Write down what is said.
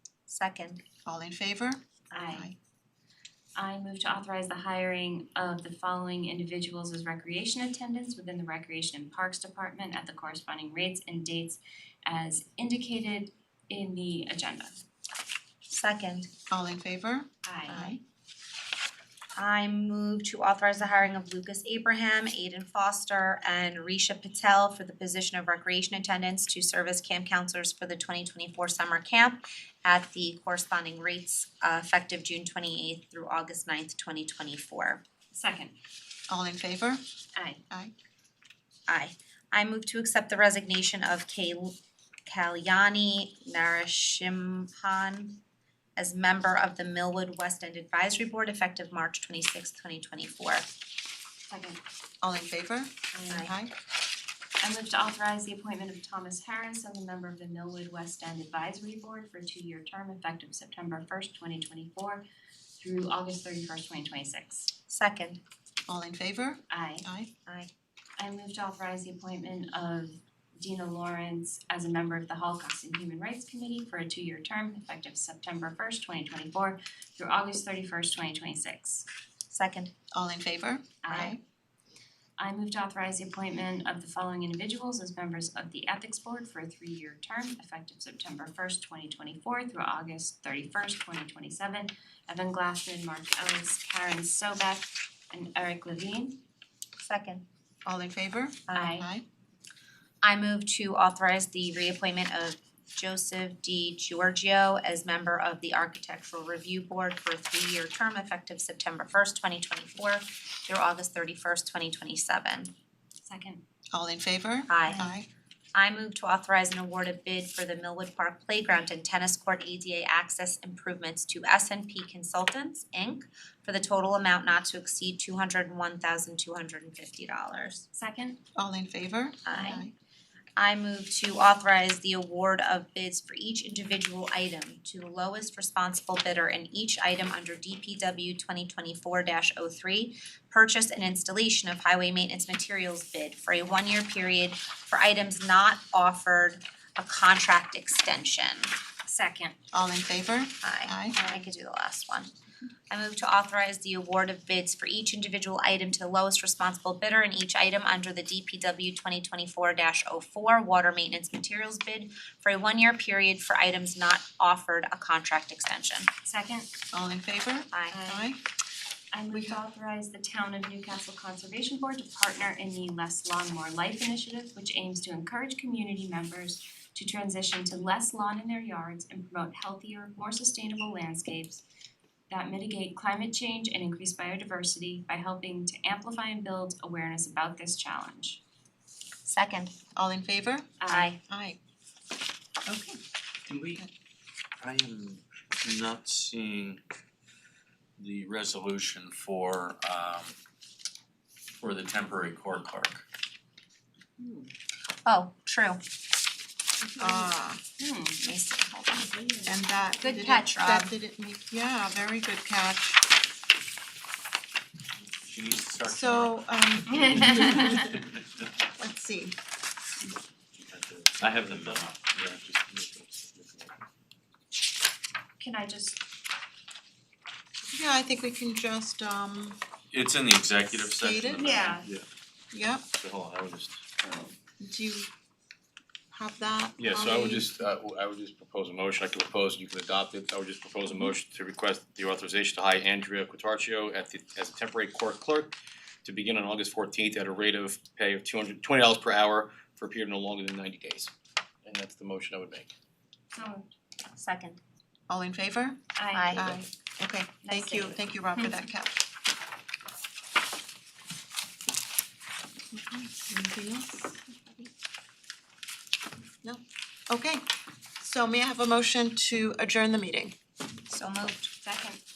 Second. All in favor? Aye. I move to authorize the hiring of the following individuals as recreation attendants within the Recreation and Parks Department at the corresponding rates and dates as indicated in the agenda. Second. All in favor? Aye. I move to authorize the hiring of Lucas Abraham, Aiden Foster, and Risha Patel for the position of recreation attendants to serve as camp counselors for the twenty twenty-four summer camp at the corresponding rates uh, effective June twenty-eighth through August 9th, twenty twenty-four. Second, All in favor? aye. Aye. I move to accept the resignation of Kay Kalyani Narashimhan as member of the Millwood West End Advisory Board effective March twenty-sixth, twenty twenty-four. Second, All in favor? Aye. I move to authorize the appointment of Thomas Harris as a member of the Millwood West End Advisory Board for a two-year term effective September first, twenty twenty-four through August thirty-first, twenty twenty-six. Second. All in favor? Aye. Aye. Aye. I move to authorize the appointment of Dina Lawrence as a member of the Holocaust and Human Rights Committee for a two-year term effective September first, twenty twenty-four through August thirty-first, twenty twenty-six. Second. All in favor? I move to authorize the appointment of the following individuals as members of the Ethics Board for a three-year term effective September first, twenty twenty-four through August thirty-first, twenty twenty-seven. Evan Glassman, Mark Ellis, Karen Sobek, and Eric Levine. Second. Um, All in favor? Aye. I move to authorize the reappointment of Joseph D. Giorgio as member of the Architectural Review Board for a three-year term effective September first, twenty twenty-four through August thirty-first, twenty twenty-seven. Second, All in favor? Aye. Aye. I move to authorize and award a bid for the Millwood Park Playground and Tennis Court ADA access improvements to S and P Consultants, Inc. for the total amount not to exceed two hundred and one thousand two hundred and fifty dollars. second, All in favor? Aye. I move to authorize the award of bids for each individual item to the lowest responsible bidder in each item under DPW twenty twenty-four 3 purchase and installation of highway maintenance materials bid for a one-year period for items not offered a contract extension. second. All in favor? Aye. Aye. I could do the last one. I move to authorize the award of bids for each individual item to the lowest responsible bidder in each item under the DPW twenty twenty-four 4 water maintenance materials bid for a one-year period for items not offered a contract extension. Second, All in favor? Aye. Aye. I move to authorize the town of Newcastle Conservation Board to partner in the Less Lawn More Life initiative, which aims to encourage community members to transition to less lawn in their yards and promote healthier, more sustainable landscapes that mitigate climate change and increase biodiversity by helping to amplify and build awareness about this challenge. Second. All in favor? Aye. Aye. Okay. Can we, I am not seeing the resolution for um for the temporary court clerk. Oh, true. Ah, Hmm, Let me see, hold on. and that Good didn't, catch, that Rob. didn't make, yeah, very good catch. She needs to start. So, um, hmm. let's see, tomorrow. I have the memo, yeah, just. Can I just, yeah, I think we can just, um, It's in the executive section. Stated? of the- Yeah. Yeah, yep, so hold on, I would just, do you have that? Yeah, so I would Holly? just, uh, w- I would just propose a motion, I could propose, you can adopt it, I would just propose a motion to request the authorization to hire Andrea Quattarcio at the, as a temporary court clerk to begin on August fourteenth at a rate of pay of two hundred, twenty dollars per hour for a period no longer than ninety days. And that's the motion I would make. oh, Second. All in favor? I, Aye. Okay, thank you, save. thank you, Rob, for that cap. Okay, Anything else? No, okay, so may I have a motion to adjourn the meeting? So moved. second,